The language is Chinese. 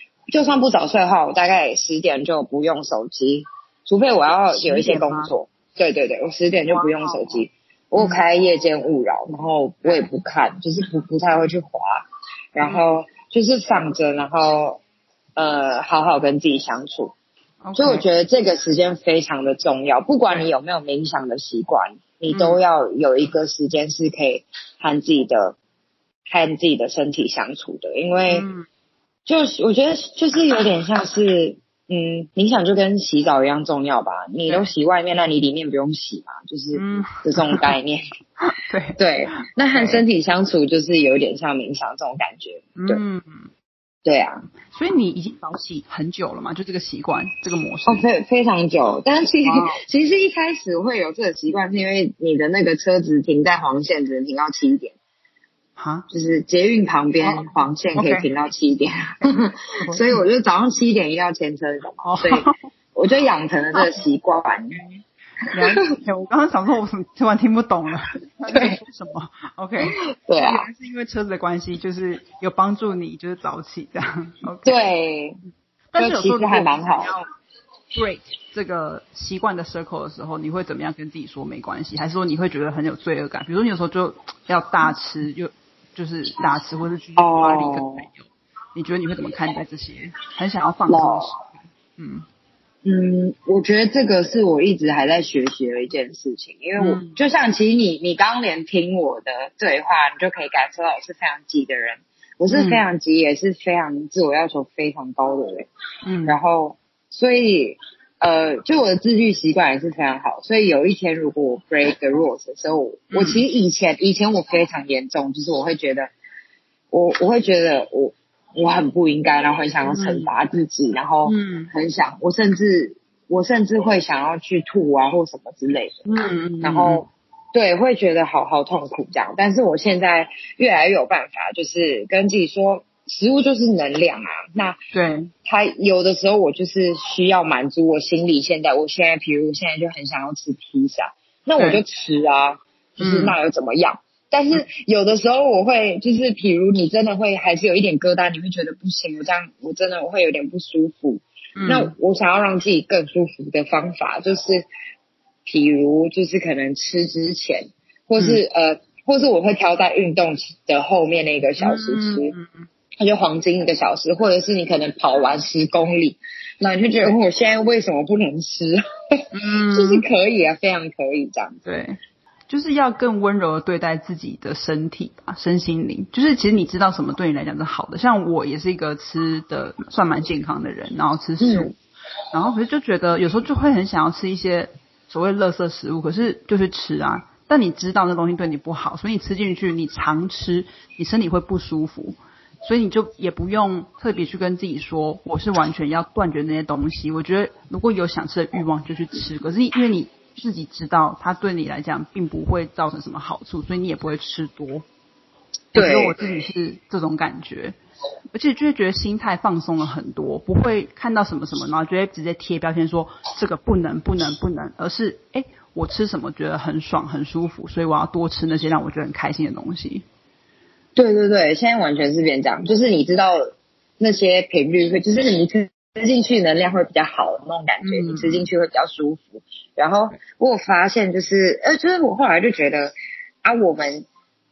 就算不早睡的话，我大概十点就不用手机，除非我要有一些工作。对对对，我十点就不用手机，我开夜间勿扰，然后我也不看，就是不不太会去滑，然后就是放着，然后呃，好好跟自己相处。所以我觉得这个时间非常的重要，不管你有没有冥想的习惯，你都要有一个时间是可以和自己的、和自己的身体相处的。因为，就是我觉得就是有点像是，嗯，冥想就跟洗澡一样重要吧。你都洗外面，那你里面不用洗嘛，就是这种概念。对对，那和身体相处就是有点像冥想这种感觉。对。对啊，所以你已经早起很久了嘛？就这个习惯，这个模式哦，非非常久。但是其实其实一开始会有这个习惯，是因为你的那个车子停在黄线只能停到七点，哈，就是捷运旁边黄线可以停到七点，所以我就早上七点一定要牵车走，所以我就养成了这个习惯。我刚刚想说，我怎么突然听不懂了？对，什么？OK，对啊，是因为车子的关系，就是有帮助你，就是早起这样。OK，对，但是有时候还蛮好。break 这个习惯的 circle 的时候，你会怎么样跟自己说没关系？还是说你会觉得很有罪恶感？比如说你有时候就要大吃，就就是打词，或者去巴黎跟朋友，你觉得你会怎么看待这些？很想要放松的时候，嗯。嗯，我觉得这个是我一直还在学习的一件事情，因为我就像其实你你刚刚连听我的对话，你就可以感受到我是非常急的人，我是非常急，也是非常自我要求非常高的人，嗯，然后所以呃，就我的自律习惯也是非常好，所以有一天如果我 break the rules 的时候，我其实以前以前我非常严重，就是我会觉得我我会觉得我。我很不应该，然后很想要惩罚自己，然后很想，我甚至我甚至会想要去吐啊，或什么之类的。嗯然后对，会觉得好好痛苦这样。但是我现在越来越有办法，就是跟自己说，食物就是能量啊。那对，它有的时候我就是需要满足我心里现在，我现在比如现在就很想要吃披萨，那我就吃啊，就是那又怎么样？但是有的时候我会就是，比如你真的会还是有一点疙瘩，你会觉得不行，我这样我真的我会有点不舒服。那我想要让自己更舒服的方法，就是，比如就是可能吃之前，或是呃，或是我会挑在运动的后面那个小时吃，那就黄金一个小时，或者是你可能跑完十公里，那你就觉得我现在为什么不能吃？嗯，就是可以啊，非常可以这样。对。就是要更温柔的对待自己的身体啊，身心灵。就是其实你知道什么对你来讲是好的。像我也是一个吃的算蛮健康的人，然后吃食物，然后可是就觉得有时候就会很想要吃一些所谓垃圾食物，可是就是吃啊。但你知道那东西对你不好，所以你吃进去，你常吃，你身体会不舒服，所以你就也不用特别去跟自己说我是完全要断绝那些东西。我觉得如果有想吃的欲望就去吃，可是因为你。自己知道，它对你来讲并不会造成什么好处，所以你也不会吃多。我觉得我自己是这种感觉，而且就会觉得心态放松了很多，不会看到什么什么，然后就会直接贴标签说这个不能不能不能，而是哎，我吃什么觉得很爽很舒服，所以我要多吃那些让我觉得很开心的东西。对对对，现在完全是变这样，就是你知道那些频率会，就是你吃。吃进去能量会比较好的那种感觉，你吃进去会比较舒服。然后我发现就是，呃，就是我后来就觉得啊，我们